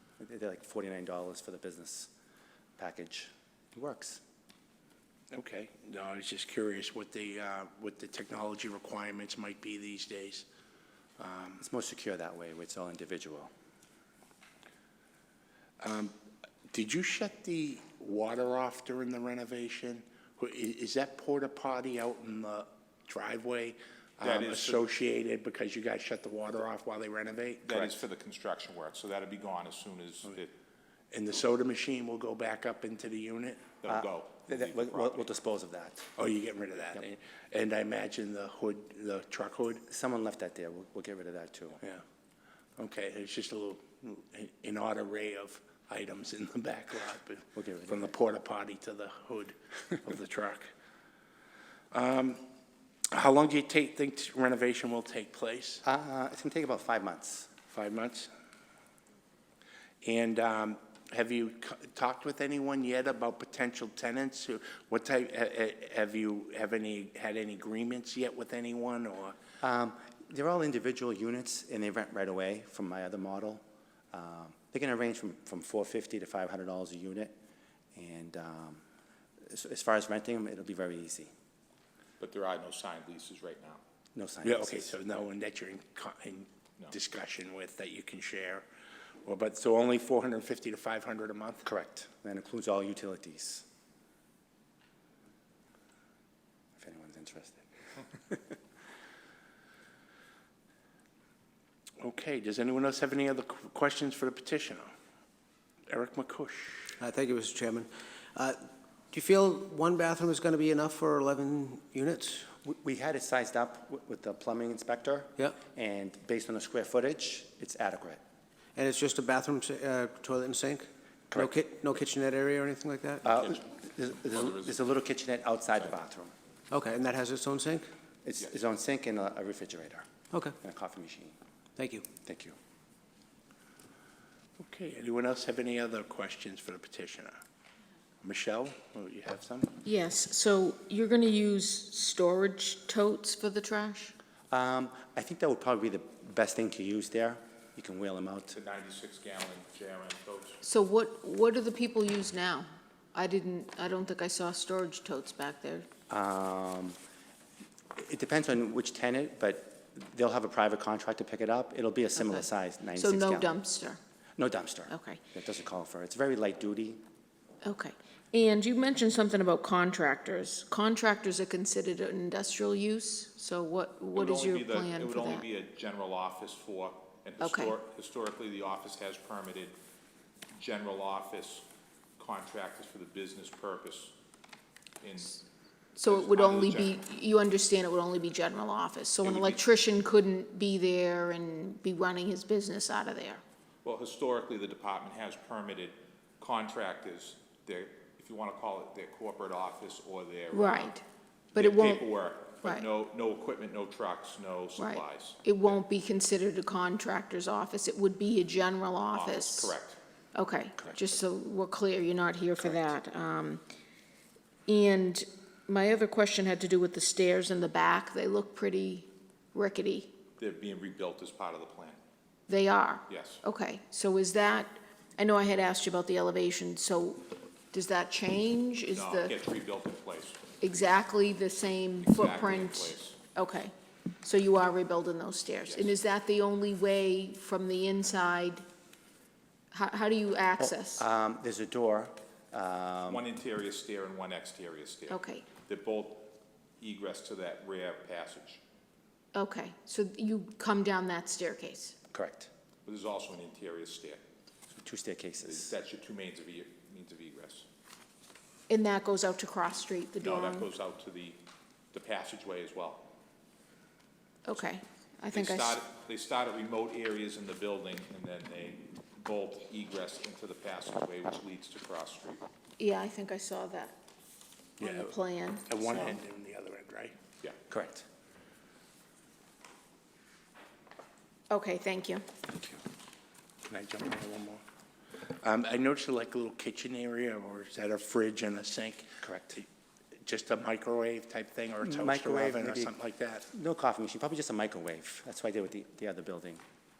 They- They're like forty-nine dollars for the business package. It works. Okay, no, I was just curious what the, uh, what the technology requirements might be these days. It's more secure that way, where it's all individual. Did you shut the water off during the renovation? Wh- i- Is that porta potty out in the driveway um, That is the- associated because you guys shut the water off while they renovate? That is for the construction work, so that'll be gone as soon as it, And the soda machine will go back up into the unit? that'll go. Th- th- We'll leave the we'll- property. we'll dispose of that. Oh, you're getting rid of that? And I imagine the hood, the truck hood? Someone left that there. We'll, we'll get rid of that too. Yeah. Okay, it's just a little, an odd array of items in the back lot, but We'll get rid of from the porta potty to the hood of the truck. Um, How long do you take, think renovation will take place? Uh, it's gonna take about five months. Five months? And um, have you co- talked with anyone yet about potential tenants? who What type, ha- ha- have you, have any, had any agreements yet with anyone, or? Um, they're all individual units and they rent right away from my other model. Um, they can range from, from four fifty to five hundred dollars a unit. And, um, as, as far as renting them, it'll be very easy. But there are no signed leases right now. No sign. Yeah, okay, leases. so no one that you're in, co- in No. discussion with that you can share? Well, but, so only four hundred and fifty to five hundred a month? Correct. That includes all utilities. If anyone's interested. Okay, does anyone else have any other qu- questions for the petitioner? Eric McCush? Uh, Thank you, Mr. Chairman. Uh, Do you feel one bathroom is going to be enough for 11 units? We- We had it sized up wi- with the plumbing inspector. Yeah. And based on the square footage, it's adequate. And it's just a bathroom, si- uh, toilet and sink? No Correct. kit, no kitchenette area or anything like that? Uh, There's there's- there's a little kitchenette outside the bathroom. Okay, and that has its own sink? It's its own sink and a a refrigerator Okay, and a coffee machine. thank you. Thank you. Okay, anyone else have any other questions for the petitioner? Michelle, oh, you have some? Yes, so you're going to use storage totes for the trash? Um, I think that would probably be the best thing to use there. You can wheel them out. It's a 96-gallon JRM coach. So what, what do the people use now? I didn't, I don't think I saw storage totes back there. Um, It depends on which tenant, but they'll have a private contract to pick it up. It'll be a similar Okay. size, 96 So gallon. no dumpster? No dumpster. Okay. That doesn't call for it. It's very light duty. Okay. And you mentioned something about contractors. Contractors are considered an industrial use, so what, It what would is only your be the- plan It would for only that? be a general office for, and Okay. histor- historically, the office has permitted general office contractors for the business purpose in, So it would under the only be, you understand it would only be general office? So It an would be- electrician couldn't be there and be running his business out of there? well, historically, the department has permitted contractors, their, if you want to call it their corporate office or their. uh, Right. But their it won't. Paperwork, right. but no, no equipment, no trucks, no Right. supplies. It won't be considered a contractor's office, it would be a general office? Correct. Okay, just so we're clear, you're not here for that. Um, And my other question had to do with the stairs in the back, they look pretty rickety. They're being rebuilt as part of the plan, They are? yes. Okay, so is that, I know I had asked you about the elevation, so does that change? Is No, it the, gets rebuilt in place. exactly the same Exactly in footprint? place. Okay, so you are rebuilding those stairs? And Yes. is that the only way from the inside? How, how do you access? Um, There's a door. One interior stair and one exterior stair. Okay, They're both egress to that rear passage, okay, so you come down that staircase? Correct. but there's also an interior stair. Two staircases. That's your two means of, e- means of egress. And that goes out to Cross Street, the No, dorm? that goes out to the, the passageway as well. Okay, I They think I, s- started- They start at remote areas in the building, and then they bolt egress into the passageway, which leads to Cross Street. yeah, I think I saw that on Yeah, the plan. At one so- end and the other end, right? Yeah. Correct. Okay, thank you. Thank you. Can I jump in there one more? Um, I noticed like a little kitchen area, or is that a fridge and a sink? Correct. Just a microwave type thing, or a toaster Microwave, oven, or maybe. something like that? No coffee machine, probably just a microwave. That's what I did with the, the other building.